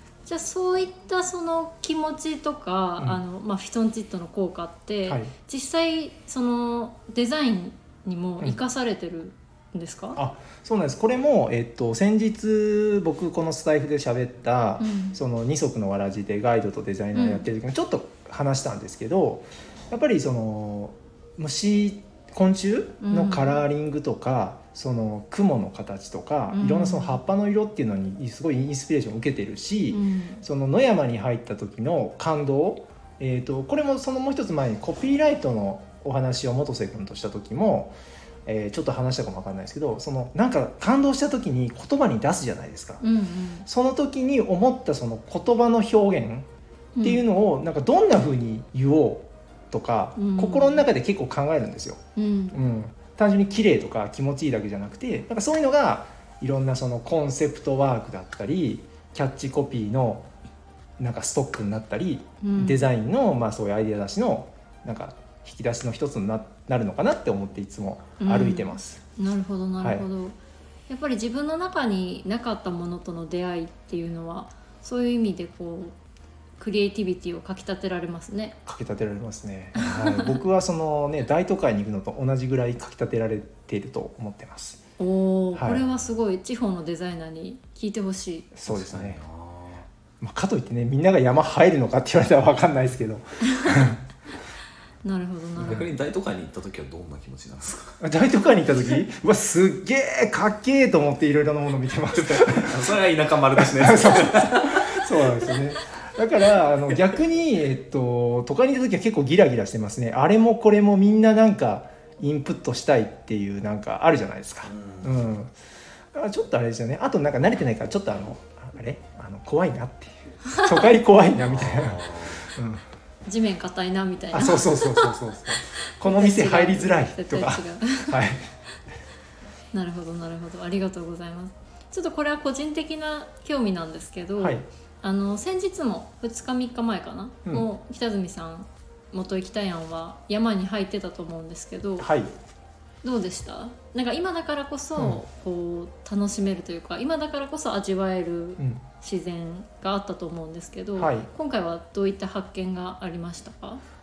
じゃあそういったその気持ちとか、うんあのまあ、フィトンチッドの効果って、はい実際そのデザインにも生かされてるんですか、あそうなんですこれも、えっと、先日僕このスタイフで喋った、うんその二足のわらじでガイドとデザイナーやってる時にちょっと話したんですけど、やっぱりその虫昆虫のカラーリングとか、その雲の形とか、うんいろんなその葉っぱの色っていうのにすごいインスピレーションを受けてるし、うんその野山に入った時の感動、えー、とこれもそのもう一つ前にコピーライトのお話を元瀬君とした時も、えーちょっと話したかもわかんないですけどそのなんか感動した時に言葉に出すじゃないですか。うんうんその時に思ったその言葉の表現っていうのをなんかどんな風に言おうとか、うん心の中で結構考えるんですよ。うんうん、単純に綺麗とか気持ちいいだけじゃなくてなんかそういうのがいろんなそのコンセプトワークだったりキャッチコピーのなんかストックになったり、うんデザインのまあそういうアイデア出しのなんか引き出しの一つにななるのかなって思っていつも歩いてます。なるほどなるほど、やっぱり自分の中になかったものとの出会いっていうのはそういう意味でこうクリエイティビティをかきたてられますねかきたてられますね、はい、僕はそ のね大都会に行くのと同じぐらいかきたてられていると思ってますおお、はいこれはすごい地方のデザイナーに聞いてほしいそうです確、かねになまあ、かといってねみんなが山入るのかって言われたら分かんないです けどなるほどなるほ逆どに大都会に行った時はどんな気持ちなんです か大都会に行った時うわすっげえかっけえと思っていろいろなもの見てますそれは田舎丸出しのや つそうなんですよねだからあ の逆に、えっと、都会に行った時は結構ギラギラしてますねあれもこれもみんななんかインプットしたいっていうなんかあるじゃないですかううんん、だからちょっとあれですよねあとなんか慣れてないからちょっとあのあれあの怖いなって いう都会怖いなみたいな、うん、地面硬いなみたいなあそうそうそうそうそうそう この店入りづらい とか絶対違うはいなるほどなるほどありがとうございますちょっとこれは個人的な興味なんですけど、はいあの先日も2日3日前かな、うんもう北住さん元行きたやんは山に入ってたと思うんですけどはいどうでしたなんか今だからこそ、うんこう楽しめるというか今だからこそ味わえるうん自然があったと思うんですけど、はい今回はどういった発見がありましたか